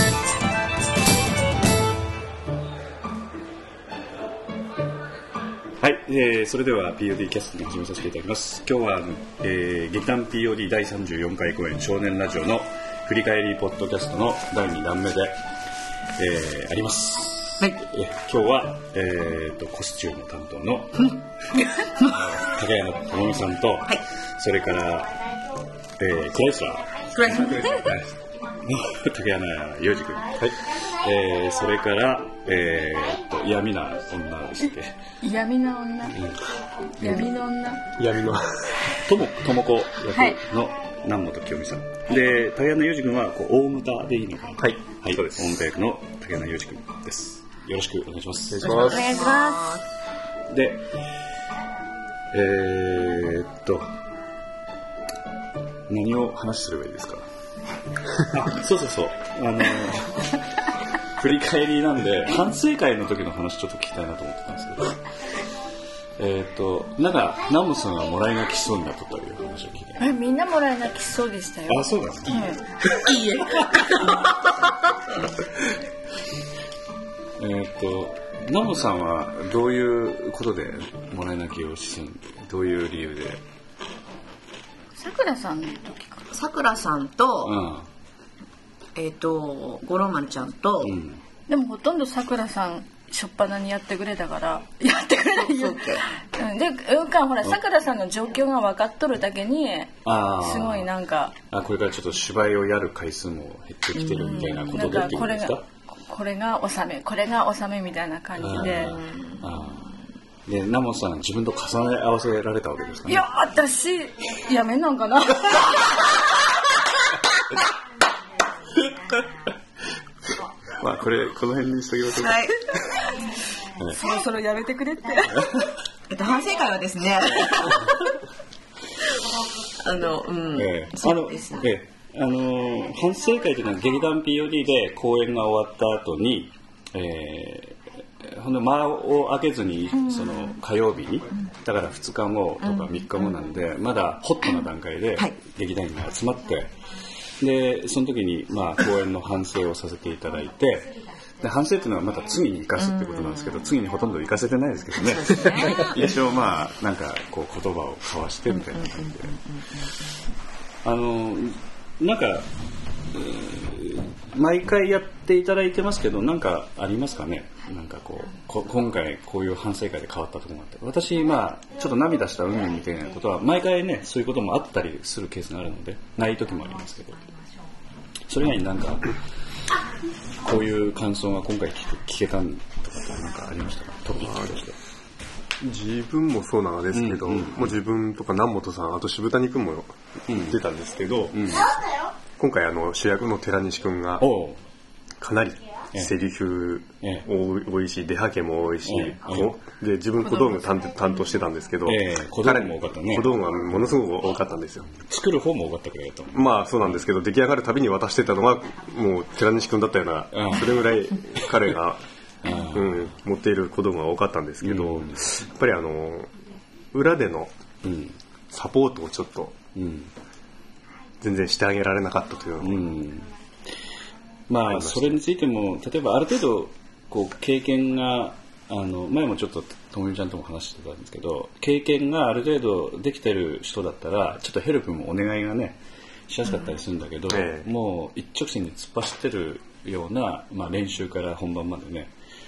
はい、えーそれでは POD キャストで決めさせていただきます今日は、えー劇団 POD 第34回公演少年ラジオの振り返りポッドキャストの第2弾目で、えーありますはいえ今日は、えー、とコスチューム担当の高山智美さんと、いそれから、えークライ スラークライスラーはい竹山洋二君、はいえー、それから、えー、と嫌味な女でして闇の女闇の女闇のともとも子はい役の南本清美さん、で竹山洋二君はこう大牟田でいいのかなはい、はい、そうです大牟田役の竹山洋二君ですよろしくお願いしますお願いし願いしますでえー、っと何を話すればいいですか あそうそうそうあ の振り返りなんで反省会の時の話ちょっと聞きたいなと思ってたんですけどえーっとなんか南本さんがもらい泣きしそうになっとったという話を聞いてえみんなもらえなきそうでしたよあそうなんですね、いいえ。 えーっと南本さんはどういうことでもらい泣きをしそうにどういう理由でさくらさんの時かさくらさんと、うんえっ、と、五郎丸ちゃんと、うんでもほとんどさくらさん初っ端にやってくれたからやってくれないよそうそううんでうんかほらさくらさんの状況が分かっとるだけにあーすごいなんかあこれからちょっと芝居をやる回数も減ってきてるみたいなこなとんでっかていうことこれですがかこれが納めこれが納めみたいな感じであーあーでナモさん自分と重ね合わせられたわけですかいねや私やめなんかなまあこれこの辺にしときましょうかはい。そろそろやめてくれってえっと、反省会はですね、あの、うん。ええあそのうですね。ええあのー反省会というのは劇団 POD で公演が終わった後に、ええほんで間を空けずにその火曜日にだから2日後とか3日後なんで、まだホットな段階ではい劇団員が集まってでその時にまあ公演の反省をさせていただいてで反省というのはまた次に生かすってことなんですけど、次にほとんど生かせてないですけどね 一応まあなんかこう言葉を交わしてみたいな感じで。あのなんか、えー毎回やっていただいてますけどなんかありますかねなんかこうこ今回こういう反省会で変わったところがあって私まあちょっと涙したうんみたいなことは毎回ねそういうこともあったりするケースがあるのでない時もありますけどそれ以外になんかこういう感想が今回聞く聞けたんとかってなんかありましたかトピックとして自分もそうなんですけど、もう自分とか南本さんあと渋谷君も出たんですけど、今回あの主役の寺西君がおうかなりセリフええ多い多いし出はけも多いし、ええこうで自分小道具担担当してたんですけど、ええ小道具も多かったね彼小道具はものすごく多かったんですよ作る方も多かったくらいだと思うまあそうなんですけど出来上がるたびに渡してたのがもう寺西君だったよううんなそれぐらい 彼が、うん、持っている小道具が多かったんですけど、うんやっぱりあの裏でのうんサポートをちょっとうん全然してあげられなかったというのも、うんまあそれについても例えばある程度こう経験があの前もちょっとともみちゃんとも話してたんですけど経験がある程度できてる人だったらちょっとヘルプもお願いがねしやすかったりするんだけど、ええもう一直線に突っ走ってるような、まあ、練習から本番までね